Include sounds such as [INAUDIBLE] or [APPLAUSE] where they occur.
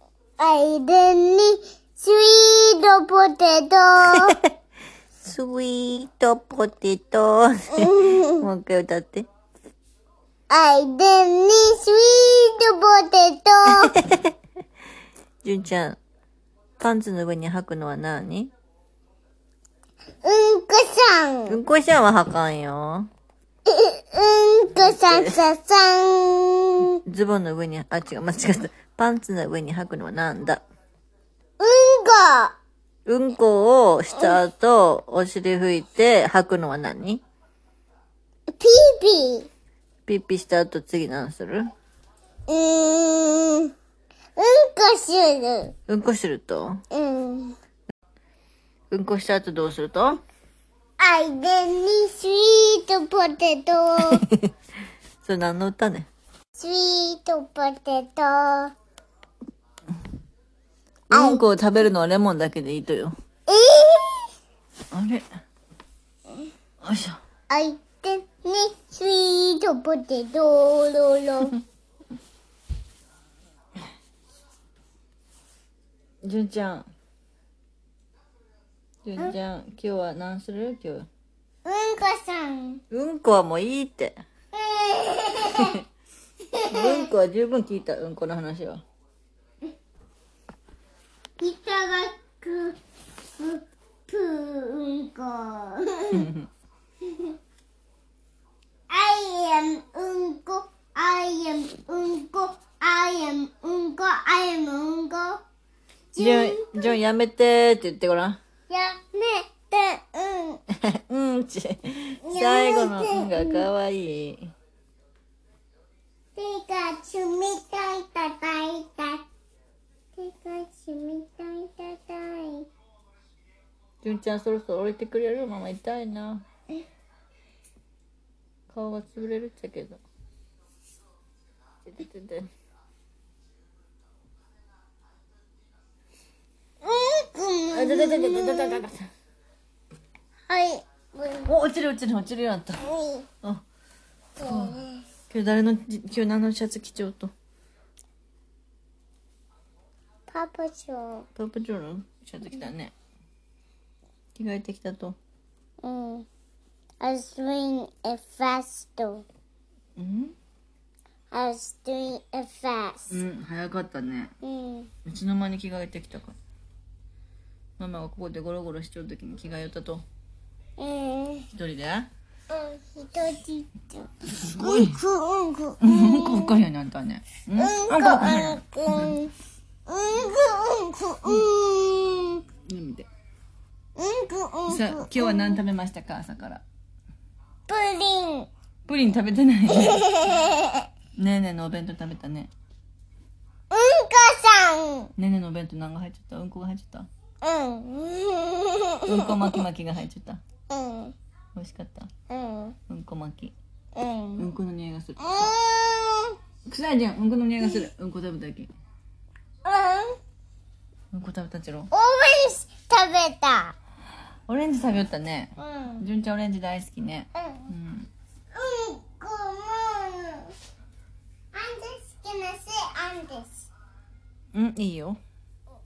間にスイートポテト。スイートポテト。もう一回歌って。間にスイートポテト。純ちゃん、パンツの上に履くのは何うんこさん。うんこしゃは履かんよ。うんこさんささん。うんこズボンの上に、あ、違う、間違った。パンツの上に履くのはなんだうんこをした後、お尻拭いて履くのは何ピーピー。ピッピした後次何するうーん。うんこする。うんこするとうん。うんこした後どうするとアイデンにスイートポテト。それ何の歌ねスイートポテト。えうんこを食べるのはレモンだけでいいとよ。ぇ、ー、あれよいしょ。アイデンにスイートポテト。ロロ。純ちゃん。純ちゃん、今日は何する今う日。んこさん。うんこはもういいって。うんこは十分聞いた、うんこの話は。いただく、ぷ、うんこ。I am うんこ、I am うんこ、I am うんこ、I am うんこ。純、純やめてって言ってごらん。やめて、うん。 [LAUGHS] うんち。最後のうんがかわいい。手がつみたいたたいた。手がつみたいたたい。純ちゃんそろそろ降りてくれるママ痛いな。顔が潰れるっちゃけど。ててててうんあ、うん。だだだだだだだだ。はい。うん。お、落ちる落ちる落ちるようになった。あ、今日誰の、今日何のシャツ着ちゃうと。パパちゃん。パパジョーのシャツ着たね。着替えてきたと。 Mm. I was doing it fast though. うん、 I was doing it fast. うん、早かったね。 Mm. いつの間に着替えてきたか。ママがここでゴロゴロしちゃうときに着替えよったと。 Mm. 一人で Oh, he don't eat them. すごい。 Uncle, うん、うんこばっかりやなあんたね。うん、うんこばっかりや uncle, uncle. Uncle, uncle, な。見て。 uncle, さあ、 uncle. 今日は何食べましたか朝から。 Pudding. プリン食べて [LAUGHS] ないね。ねえねえのお弁当食べたね。 Uncle-san. ねえねえのお弁当何が入っちゃったうんこが入っちゃっ Mm. た。うんこ巻き巻きが入っちゃった。 Mm, 美味しかった。 mm, うんこ巻き。う mm. んこの匂いがする。 Mm, 臭いじゃん。うんこの匂いがする。うんこ食べたけ。 mm. うんこ食べたちろ。 Orange 食べた。オレンジ食べよったね。 Mm, 純ちゃんオレンジ大好きね。 mm. うん。うんこもん。I'm just gonna say I'm this. うん、いいよ。